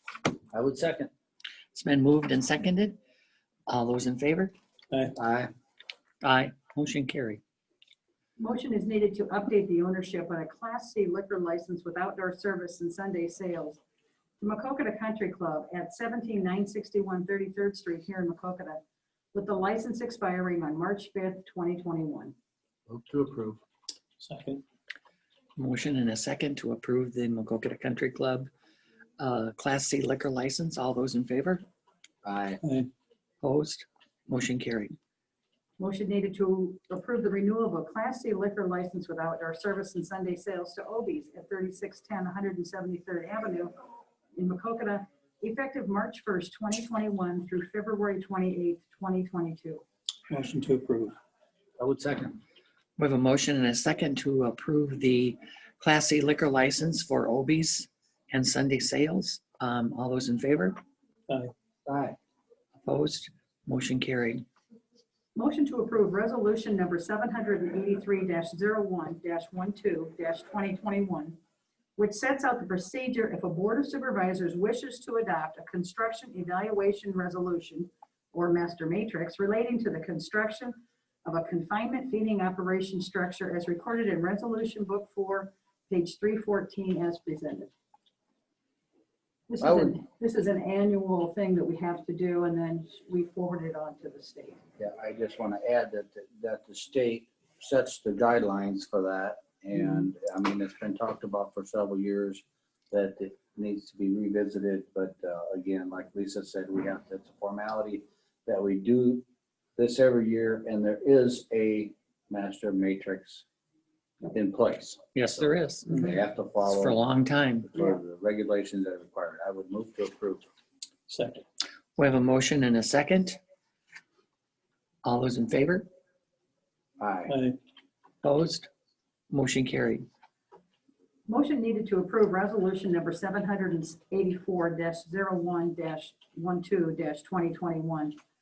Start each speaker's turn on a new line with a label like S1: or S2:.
S1: I would second.
S2: It's been moved and seconded. All those in favor?
S1: Aye.
S2: Aye. Motion carried.
S3: Motion is needed to update the ownership on a Class C liquor license with outdoor service and Sunday sales. The Macokota Country Club at 17961 33rd Street here in Macokota, with the license expiring on March 5th, 2021.
S1: Move to approve.
S4: Second.
S2: Motion and a second to approve the Macokota Country Club uh, Class C liquor license. All those in favor?
S1: Aye.
S2: Opposed? Motion carried.
S3: Motion needed to approve the renewal of a Class C liquor license with outdoor service and Sunday sales to Obies at 3610 173rd Avenue in Macokota, effective March 1st, 2021 through February 28th, 2022.
S4: Motion to approve.
S1: I would second.
S2: We have a motion and a second to approve the Class C liquor license for Obies and Sunday sales. Um, All those in favor?
S1: Aye.
S2: Opposed? Motion carried.
S3: Motion to approve resolution number seven hundred and eighty-three one one-two twenty twenty-one, which sets out the procedure if a board of supervisors wishes to adopt a construction evaluation resolution or master matrix relating to the construction of a confinement feeding operation structure as recorded in resolution book four, page three fourteen as presented. This is
S1: I would-
S3: an, this is an annual thing that we have to do and then we forward it on to the state.
S1: Yeah, I just want to add that, that the state sets the guidelines for that. And I mean, it's been talked about for several years that it needs to be revisited. But uh, again, like Lisa said, we have, it's a formality that we do this every year and there is a master matrix in place.
S2: Yes, there is.
S1: They have to
S2: It's
S1: follow.
S2: For a long time.
S1: for the regulations that are required. I would move to approve.
S4: Second.
S2: We have a motion and a second. All those in favor?
S1: Aye.
S4: Aye.
S2: Opposed? Motion carried.
S3: Motion needed to approve resolution number seven hundred and eighty-four one one-two twenty twenty-one